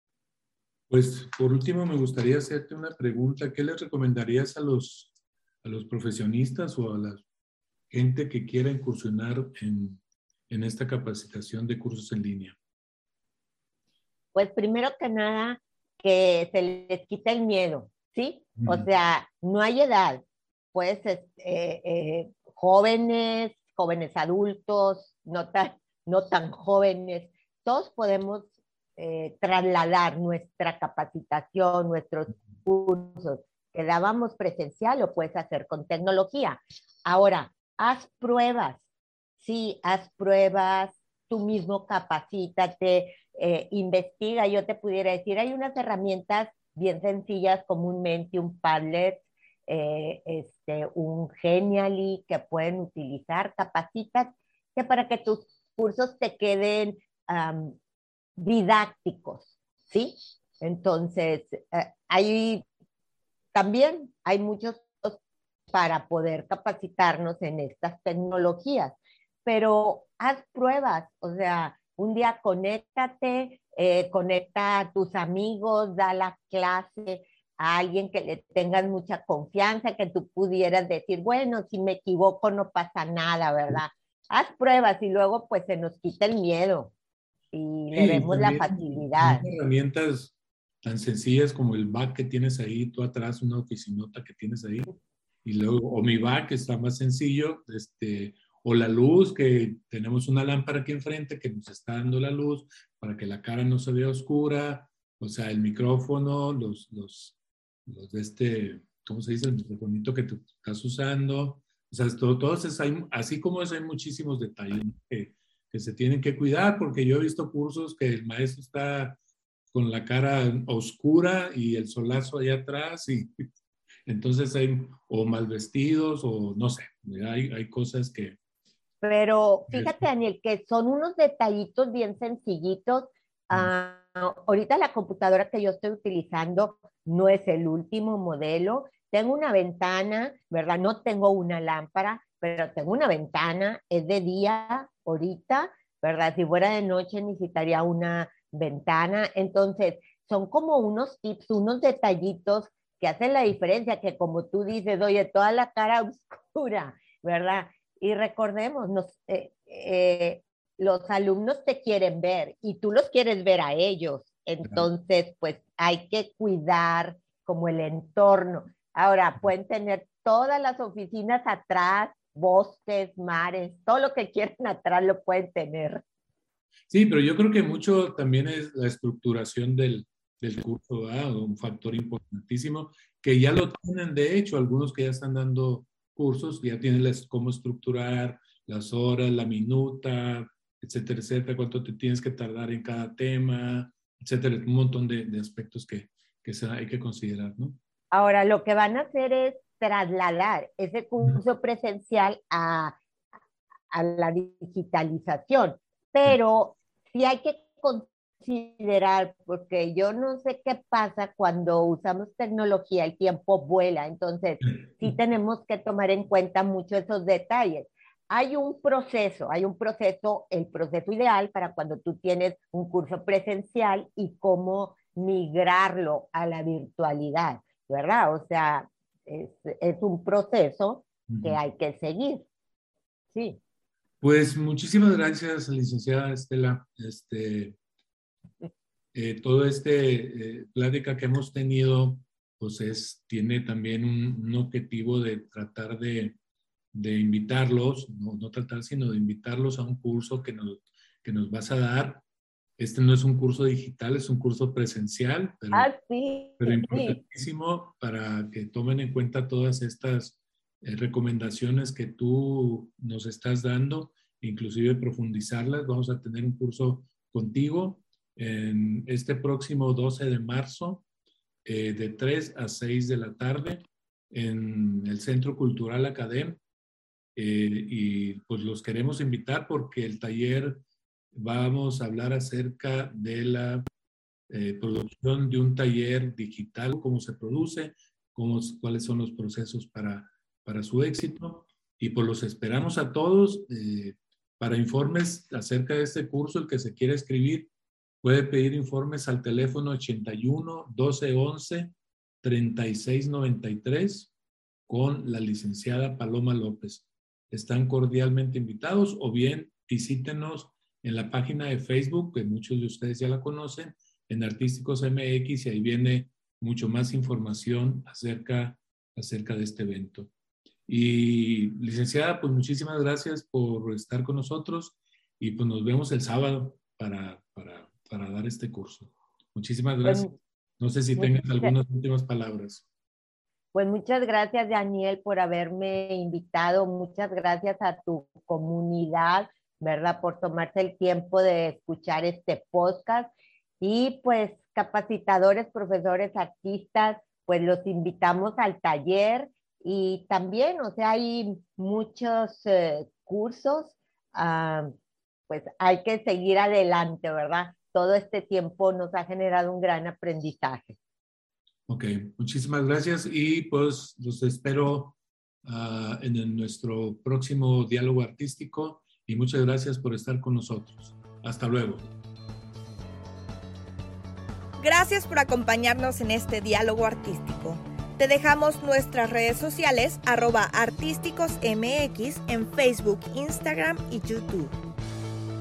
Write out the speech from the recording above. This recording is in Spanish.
Pues por último, me gustaría hacerte una pregunta. ¿Qué les recomendarías a los, a los profesionistas o a la gente que quiera incursionar en, en esta capacitación de cursos en línea? Pues primero que nada, que se les quite el miedo, ¿sí? O sea, no hay edad. Pues eh, eh, jóvenes, jóvenes adultos, no tan, no tan jóvenes, todos podemos eh, trasladar nuestra capacitación, nuestros cursos que dábamos presencial, lo puedes hacer con tecnología. Ahora, haz pruebas, sí, haz pruebas, tú mismo capacítate, eh, investiga. Yo te pudiera decir, hay unas herramientas bien sencillas, comúnmente un Padlet, eh, este, un Genially que pueden utilizar, capacitas, que para que tus cursos te queden didácticos, ¿sí? Entonces, eh, hay también hay muchos para poder capacitarnos en estas tecnologías, pero haz pruebas, o sea, un día conéctate, eh, conecta a tus amigos, da la clase a alguien que le tengas mucha confianza, que tú pudieras decir, bueno, si me equivoco no pasa nada, ¿verdad? haz pruebas y luego pues se nos quita el miedo y le vemos la facilidad. Herramientas tan sencillas como el back que tienes ahí, tú atrás, una oficinota que tienes ahí, y luego, o mi back que está más sencillo, este, o la luz, que tenemos una lámpara aquí enfrente que nos está dando la luz para que la cara no se vea oscura, o sea, el micrófono, los, los, los de este, ¿cómo se dice? El microfonito que tú estás usando, o sea, todo, todos hay, así como eso, hay muchísimos detalles que, que, se tienen que cuidar, porque yo he visto cursos que el maestro está con la cara oscura y el solazo allá atrás, y entonces hay o mal vestidos o no sé, hay, hay cosas que... Pero fíjate, Daniel, que son unos detallitos bien sencillitos. Ah, ahorita la computadora que yo estoy utilizando no es el último modelo, tengo una ventana, ¿verdad? No tengo una lámpara, pero tengo una ventana, es de día ahorita, ¿verdad? Si fuera de noche necesitaría una ventana. Entonces, son como unos tips, unos detallitos que hacen la diferencia, que como tú dices, oye, toda la cara oscura, ¿verdad? Y recordemos, eh, eh, los alumnos te quieren ver y tú los quieres ver a ellos. Entonces, pues hay que cuidar como el entorno. Ahora, pueden tener todas las oficinas atrás, bosques, mares, todo lo que quieran atrás lo pueden tener. Sí, pero yo creo que mucho también es la estructuración del, del curso, un factor importantísimo, que ya lo tienen, de hecho, algunos que ya están dando cursos, ya tienen cómo estructurar las horas, la minuta, etcétera, etcétera, cuánto te tienes que tardar en cada tema, etcétera, un montón de, de aspectos que, que se, hay que considerar, ¿no? Ahora, lo que van a hacer es trasladar ese curso presencial a, a la digitalización, pero sí hay que considerar, porque yo no sé qué pasa cuando usamos tecnología, el tiempo vuela, entonces sí tenemos que tomar en cuenta mucho esos detalles. Hay un proceso, hay un proceso, el proceso ideal para cuando tú tienes un curso presencial y cómo migrarlo a la virtualidad, ¿verdad? O sea, es, es un proceso que hay que seguir. Sí. Pues muchísimas gracias, licenciada Estela. Este, eh, todo este eh, plática que hemos tenido, pues es, tiene también un, un objetivo de tratar de, de invitarlos, no, no, tratar, sino de invitarlos a un curso que nos, que nos vas a dar. Este no es un curso digital, es un curso presencial, pero, ah, sí, pero importantísimo para que tomen en cuenta todas estas eh, recomendaciones que tú nos estás dando, inclusive profundizarlas. Vamos a tener un curso contigo en este próximo 12 de marzo, eh, de 3 a 6 de la tarde, en el Centro Cultural Academ. Eh, y pues los queremos invitar porque el taller vamos a hablar acerca de la eh, producción de un taller digital, cómo se produce, cómo, cuáles son los procesos para, para su éxito. Y pues los esperamos a todos para informes acerca de este curso. El que se quiera escribir puede pedir informes al teléfono 81 12 11 36 93 con la licenciada Paloma López. Están cordialmente invitados o bien visítenos en la página de Facebook, que muchos de ustedes ya la conocen, en Artísticos MX, y ahí viene mucho más información acerca, acerca de este evento. Y licenciada, pues muchísimas gracias por estar con nosotros y pues nos vemos el sábado para, para, para dar este curso. Muchísimas pues, gracias. No sé si tengas algunas últimas palabras. Pues muchas gracias, Daniel, por haberme invitado. Muchas gracias a tu comunidad ¿verdad? Por tomarse el tiempo de escuchar este podcast. Y pues capacitadores, profesores, artistas, pues los invitamos al taller y también, o sea, hay muchos eh, cursos, ah, pues hay que seguir adelante, ¿verdad? Todo este tiempo nos ha generado un gran aprendizaje. Ok, muchísimas gracias y pues los espero ah, en nuestro próximo diálogo artístico y muchas gracias por estar con nosotros. Hasta luego. Gracias por acompañarnos en este diálogo artístico. Te dejamos nuestras redes sociales arroba artísticosmx en Facebook, Instagram y YouTube.